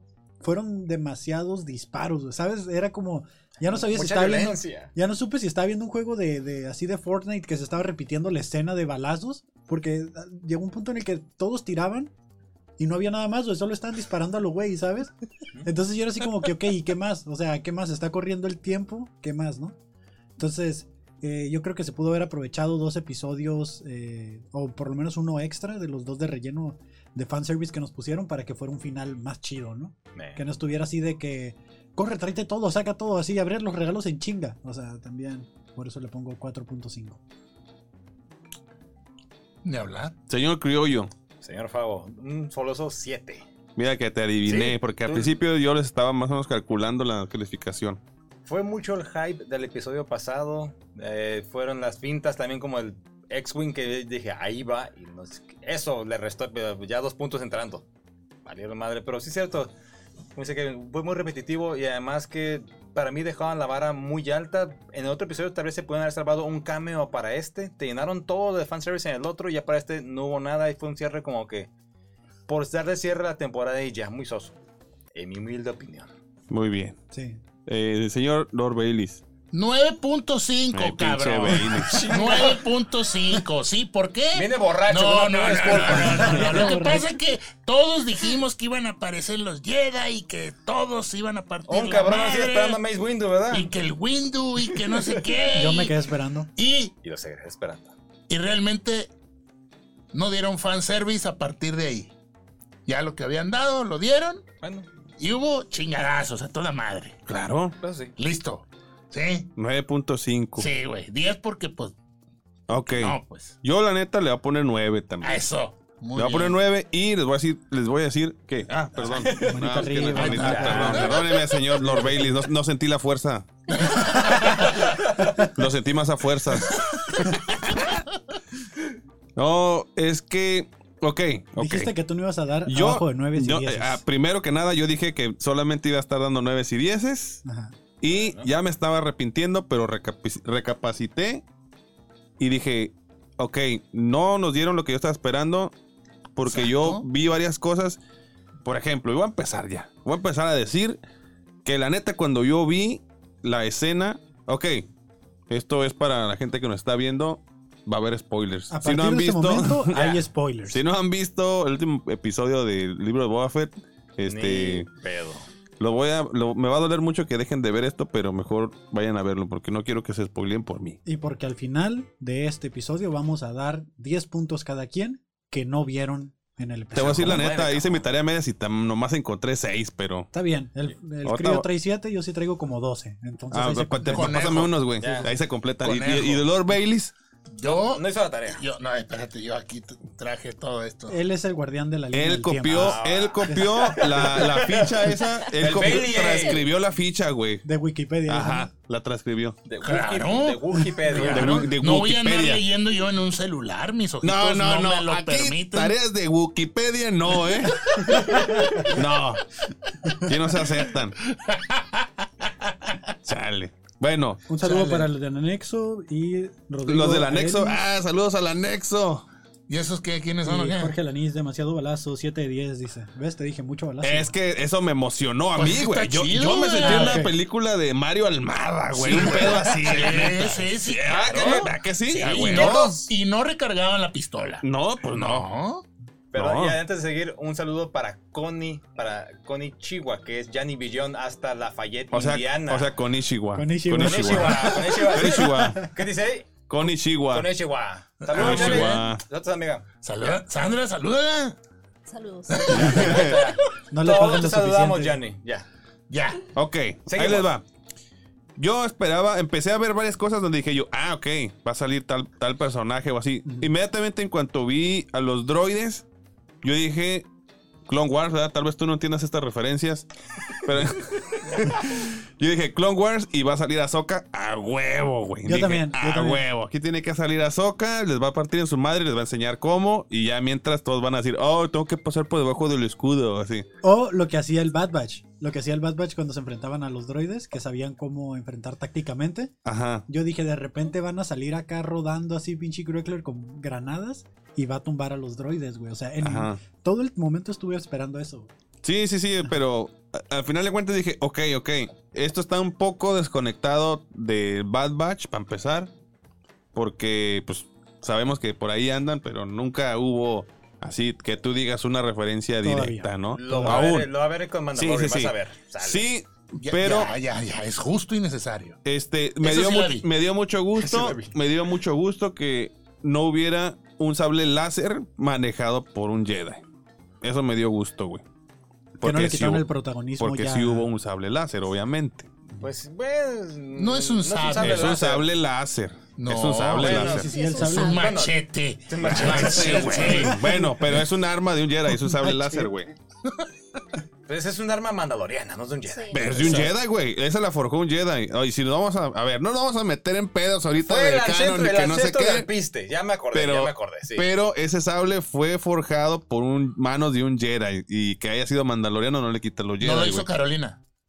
fueron demasiados disparos, güey, ¿sabes? Era como, ya no sabía si Mucha estaba viendo, violencia. ya no supe si estaba viendo un juego de, de- así de Fortnite que se estaba repitiendo la escena de balazos, porque ah, llegó un punto en el que todos tiraban y no había nada más, güey, solo estaban disparando a los güey, ¿sabes? Entonces yo era así como que, ok, ¿y qué más? O sea, ¿qué más? Está corriendo el tiempo, ¿qué más, no? Entonces, eh, yo creo que se pudo haber aprovechado dos episodios, eh, o por lo menos uno extra de los dos de relleno de fanservice que nos pusieron para que fuera un final más chido, ¿no? Me- Que no estuviera así de que corre, tráete todo, saca todo, así, abrir los regalos en chinga. O sea, también por eso le pongo 4.5. Ni hablar. Señor Criollo, Señor Fago, un soloso 7. mira que te adiviné, Sí, porque al tú- principio yo les estaba más o menos calculando la calificación. Fue mucho el hype del episodio pasado. eh, fueron las pintas también como el X-Wing que dije, ahí va. Y no sé qué- eso le restó pero ya dos puntos entrando. Valieron madre, pero sí es cierto. Como dice Kevin, fue muy repetitivo y además que para mí dejaban la vara muy alta. En el otro episodio tal vez se pudieron haber salvado un cameo para este. Te llenaron todo de fanservice en el otro y ya para este no hubo nada y fue un cierre como que... Por darle cierre a la temporada y ya, muy soso. En mi humilde opinión. Muy bien. Sí. Eh, señor Lord Baileys. 9.5, Eh, pinche cabrón. Baileys. 9.5. ¿Sí? ¿Por qué? Viene borracho, No, güey, no, no, Ah, es culpa. no, no, no, no. Lo que Borracho. pasa es que todos dijimos que iban a aparecer los Jedi y que todos iban a partir. la Un Oh, cabrón así madre, esperando a Mace Windu, ¿verdad? Y que el Windu y que no sé qué. Yo me quedé esperando. Y, Y lo seguiré esperando. y realmente no dieron fanservice a partir de ahí. Ya lo que habían dado lo dieron Bueno, y hubo chingadazos a toda madre. Claro. eso sí. Listo. Sí. 9.5. Sí, güey. 10 porque, pues, Ok. no, pues. Yo la neta le voy a poner 9 A también. eso. Muy le voy a poner bien. 9 y les voy a decir, les voy a decir que. Ah, perdón. Ah, Manita es que no- arriba. manita- perdón, Perdóneme, señor Lord Baileys. No, no sentí la fuerza. Lo sentí más a fuerza. No, es que. Ok, ok. Dijiste que tú no ibas a dar Yo, abajo de 9 y yo, 10. eh, ah, primero que nada, yo dije que solamente iba a estar dando 9 y 10 Ajá. y ya me estaba arrepintiendo, pero recapi- recapacité y dije, ok, no nos dieron lo que yo estaba esperando porque yo Exacto. vi varias cosas. Por ejemplo, y voy a empezar ya. Voy a empezar a decir que la neta cuando yo vi la escena, ok, esto es para la gente que nos está viendo, va a haber spoilers. A Si partir no han de visto... este momento hay Ya. spoilers. Si no han visto el último episodio del libro de Boba Fett, este, Ni pedo. lo voy a, lo- me va a doler mucho que dejen de ver esto, pero mejor vayan a verlo porque no quiero que se spoileen por mí. Y porque al final de este episodio vamos a dar 10 puntos cada quien que no vieron en el episodio. Te voy a decir la como neta, nueve, hice cabrón. mi tarea media y tam- nomás encontré seis, pero Está bien, el, el Ahorita crío va- trae 7, yo sí traigo como 12. Entonces ah, ahí se pa- te- completa. pásame unos, güey. Ya. Ahí se completan. Y, Conejo. y de Lord Baileys, Yo, No hizo la tarea. yo, no, espérate, yo aquí t- traje todo esto. Él es el guardián de la línea él del tiempo. copió, él copió la, la ficha esa, él El copió- Bailey, eh. transcribió la ficha, güey. de Wikipedia. Ajá, la transcribió. De, Wiki- Claro. de Wikipedia. De- Claro, de no voy a andar Wikipedia. leyendo yo en un celular, mis ojitos No, no, no. me lo aquí permiten. Tareas de Wikipedia no, ¿eh? no. Aquí no se aceptan. Chale. Bueno, Un saludo Chale. para los del anexo y Rodrigo los del anexo. Arelis Ah, saludos al anexo. Ah, ¿Y esos qué? y ¿Quiénes son? o qué? Jorge Lanís, demasiado balazo, 7 de 10, dice. ¿Ves? Te dije mucho balazo. Es que eso me emocionó a Pues mí, está güey. Yo, chido, yo me sentí güey. en una Ah, ok. película de Mario Almada, güey. un pedo así. la neta. Sí, sí, sí, Ah, que, claro. ¿verdad que sí? Sí, Ah, y güey, no- no. Y no recargaban la pistola. No, pues no. No. Perdón, No. y antes de seguir, un saludo para Connie, para Connie Chihuahua, que es Gianni Billón hasta Lafayette, O sea, Indiana. E o sea, con Ishiwa. Con Konnichiwa. Ishiwa. Konnichiwa, konnichiwa. Con Ishiwa. ¿Qué dice? Con Ishiwa. Konnichiwa. Saludos, Gianni. Konnichiwa. Nosotros, amiga. Saluda, Sandra, saluda. Saludos. no le pagan Todos te lo saludamos, suficiente. Gianni. Ya. Ya. Ok, ahí Seguimos. les va. Yo esperaba, empecé a ver varias cosas donde dije yo, ah, ok, va a salir tal, tal personaje o así. Inmediatamente en cuanto vi a los droides, yo dije, Clone Wars, ¿verdad? Tal vez tú no entiendas estas referencias. Pero yo dije, Clone Wars y va a salir Ahsoka a huevo, güey. Yo Dije, también, yo A también". huevo. Aquí tiene que salir Ahsoka, les va a partir en su madre, les va a enseñar cómo. Y ya mientras todos van a decir, oh, tengo que pasar por debajo del escudo, así. O lo que hacía el Bad Batch. lo que hacía el Bad Batch cuando se enfrentaban a los droides, que sabían cómo enfrentar tácticamente. Ajá. Yo dije, de repente van a salir acá rodando así pinche Crackler con granadas y va a tumbar a los droides, güey. O sea, en Ajá. todo el momento estuve esperando eso. güey. Sí, sí, sí, pero a- al final de cuentas dije, ok, ok, esto está un poco desconectado de Bad Batch para empezar, porque pues sabemos que por ahí andan, pero nunca hubo así que tú digas una referencia Todavía. directa, ¿no? Lo va, a ver, Aún. lo va a ver con Mandalorian, Sí, sí, sí. vas a ver. Sale. Sí, Ya- pero Ya, ya, ya, es justo y necesario. este me Eso dio, sí la mu- vi. me dio mucho Eso gusto, la vi. me dio mucho gusto que no hubiera un sable láser manejado por un Jedi. Eso me dio gusto, güey. Que no le sí quitaron hubo- el protagonismo Porque ya. sí hubo un sable láser, obviamente. Pues, pues, No es un sable, Es un láser. sable láser. No, es un sable bueno, láser. Sí, sí, el Es un sable. Es un Bueno, machete. es un machete, Machete, güey. Bueno, pero es un arma de un Jedi, es un sable láser, güey. Pues es un arma mandaloriana, no es de un Jedi. Sí. Pero es de un Jedi, güey. Esa la forjó un Jedi. Ay, si nos vamos a. A ver, no nos vamos a meter en pedos ahorita Fue del el canon ancestro, el que no sé ancestro del qué. piste. Ya me acordé, ya Pero, me acordé, sí. pero ese sable fue forjado por un manos de un Jedi. Y que haya sido mandaloriano no le quita los No lo Jedi, hizo güey. Carolina.